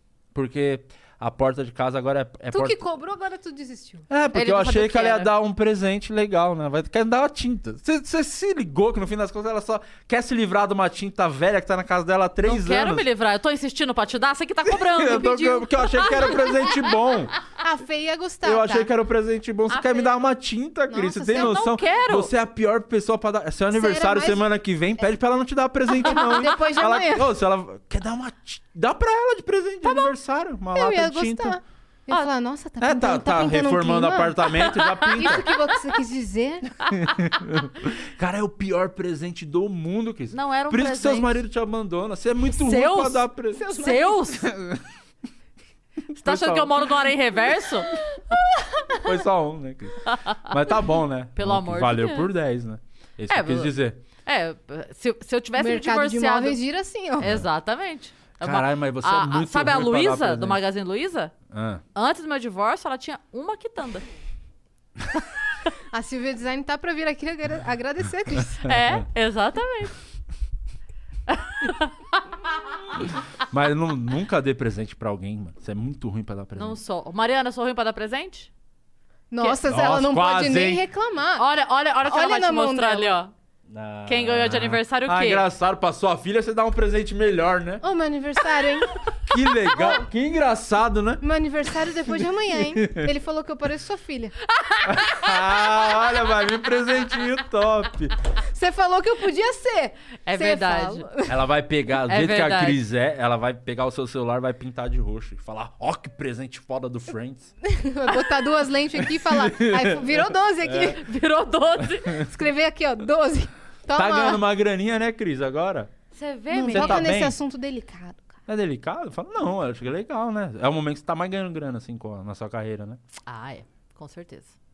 Porque a porta de casa agora é, é tu porta... que cobrou, agora tu desistiu. É, porque eu achei que, ela ia dar um presente legal, né? Vai quer dar uma tinta. Você você se ligou que no fim das contas ela só quer se livrar de uma tinta velha que tá na casa dela há três Não quero anos. me livrar, eu tô insistindo pra te dar, você que tá cobrando. Eu tô- pediu. porque eu achei que era um presente bom. Ah, A Fê ia gostar. eu tá? Ah, achei que era um presente bom. Você quer me dar uma tinta, Cris? Você tem eu não noção? quero. Você é a pior pessoa pra dar. Seu aniversário era mais- semana que vem, pede pra ela não te dar presente, não. hein? Ah, Depois de ela... amanhã. Tá Ô, se ela quer dar uma. ti- Dá pra ela de presente de aniversário. Uma Eu lata ia de tinta. gostar. Eu Ah. ia falar, nossa, tá É, tá- pintando, tá, tá pintando um reformando clima? apartamento, já pinta. Isso que você quis dizer? Cara, é o pior presente do mundo, Cris. Não é era um Por isso que seus presente. maridos te abandonam. Você é muito Seus? ruim pra dar presente. Seus? Você tá achando que eu moro no Arém Reverso? Foi só um, né, Cris? Mas tá bom, né? Pelo Bom, amor de Valeu Deus. É, por 10, né? Isso que eu quis eu- dizer. É, se, se eu tivesse me Mercado de divorciado... imóveis gira assim, ó. Exatamente. É uma- Caralho, mas você é a- a- muito Sabe a ruim pra dar Luísa, do presente. Magazine Luiza? Ah. Antes do meu divórcio, ela tinha uma quitanda. A Silvia Design tá pra vir aqui agra- agradecer, Cris. É, exatamente. Mas não- nunca dê presente pra alguém, mano. Você é muito ruim pra dar presente. Não sou. Mariana, sou ruim pra dar presente? Nossa, Nossa, ela não quase, pode nem hein? reclamar. Olha, olha, olha o que Olha ela vai na te mão mostrar ali, dela. ó. Quem ganhou de aniversário o Ah, quê? engraçado. Pra sua filha, você dá um presente melhor, né? Ô, meu aniversário, hein? Que legal. que engraçado, né? Meu aniversário depois de amanhã, hein? Ele falou que eu pareço sua filha. Ah, olha, vai vir presentinho top. Você falou que eu podia ser. É Você verdade. fala. Ela vai pegar, do É jeito que a verdade. Cris é, ela vai pegar o seu celular, vai pintar de roxo e falar: Ó, que presente foda do Friends. Vai botar duas lentes aqui e falar. Aí virou 12 aqui. É. Virou 12. Escrever aqui, ó, 12. Toma. Tá ganhando uma graninha, né, Cris, agora? Você vê, Não, Você toca tá nesse bem? assunto delicado. É delicado? Fala, não, eu acho que é legal, né? É o momento que você tá mais ganhando grana, assim, com a- na sua carreira, né? Ah, é. Com certeza.